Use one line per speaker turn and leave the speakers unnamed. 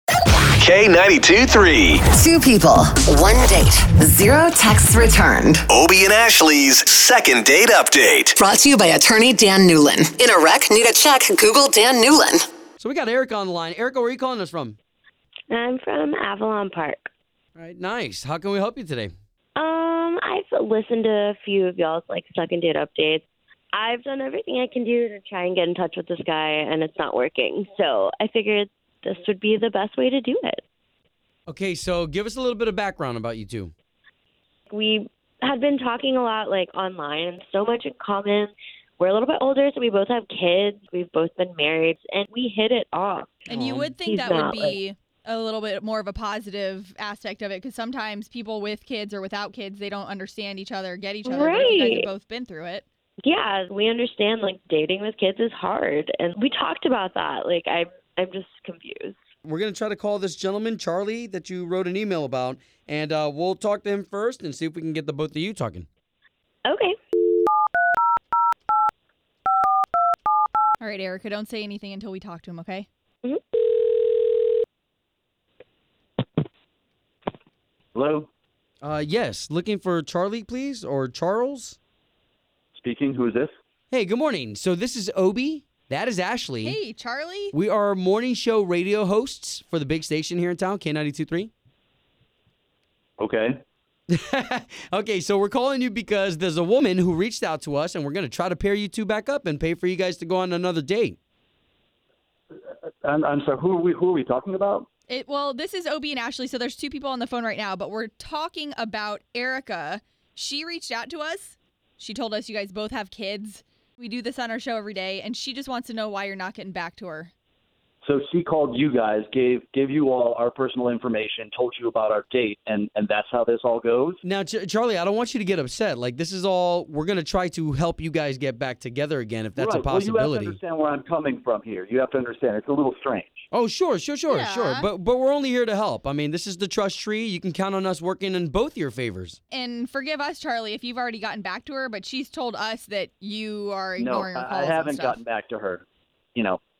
K92 3.
Two people, one date, zero texts returned.
Obie and Ashley's second date update.
Brought to you by attorney Dan Newlin. In a wreck, need a check, Google Dan Newlin.
So we got Erica on the line. Erica, where are you calling us from?
I'm from Avalon Park.
All right, nice. How can we help you today?
Um, I've listened to a few of y'all's like second date updates. I've done everything I can do to try and get in touch with this guy, and it's not working. So I figured this would be the best way to do it.
Okay, so give us a little bit of background about you two.
We had been talking a lot like online, and so much in common. We're a little bit older, so we both have kids. We've both been married, and we hit it off.
And you
Um,
would
he's
think that would
not, like-
be a little bit more of a positive aspect of it because sometimes people with kids or without kids, they don't understand each other, get each other. but if You guys
Right.
have both been through it.
yeah, we understand like dating with kids is hard, and we talked about that. Like I'm, I'm just confused.
We're going to try to call this gentleman, Charlie, that you wrote an email about, and uh, we'll talk to him first and see if we can get the both of you talking.
Okay.
All right, Erica, don't say anything until we talk to him, okay?
Hello,
Uh, yes, looking for Charlie, please, or Charles.
speaking. Who is this?
Hey, good morning. So this is Obie. That is Ashley.
Hey, Charlie.
We are morning show radio hosts for the big station here in town, K92.3.
Okay.
okay, so we're calling you because there's a woman who reached out to us, and we're going to try to pair you two back up and pay for you guys to go on another date.
I'm, I'm sorry. Who are we? Who are we talking about?
It, well, this is Obie and Ashley, so there's two people on the phone right now, but we're talking about Erica. She reached out to us. She told us you guys both have kids. We do this on our show every day, and she just wants to know why you're not getting back to her.
So she called you guys, gave gave you all our personal information, told you about our date, and and that's how this all goes.
Now, Ch- Charlie, I don't want you to get upset. Like this is all we're going to try to help you guys get back together again, if that's a
right. Well, you have to
possibility.
understand where I'm coming from here. You have to understand. It's a little strange.
oh, sure, sure, sure, sure.
Yeah.
But but we're only here to help. I mean, this is the trust tree. You can count on us working in both your favors.
And forgive us, Charlie, if you've already gotten back to her, but she's told us that you are
no,
ignoring her calls.
I, I
and
haven't
stuff.
gotten back to her. You know,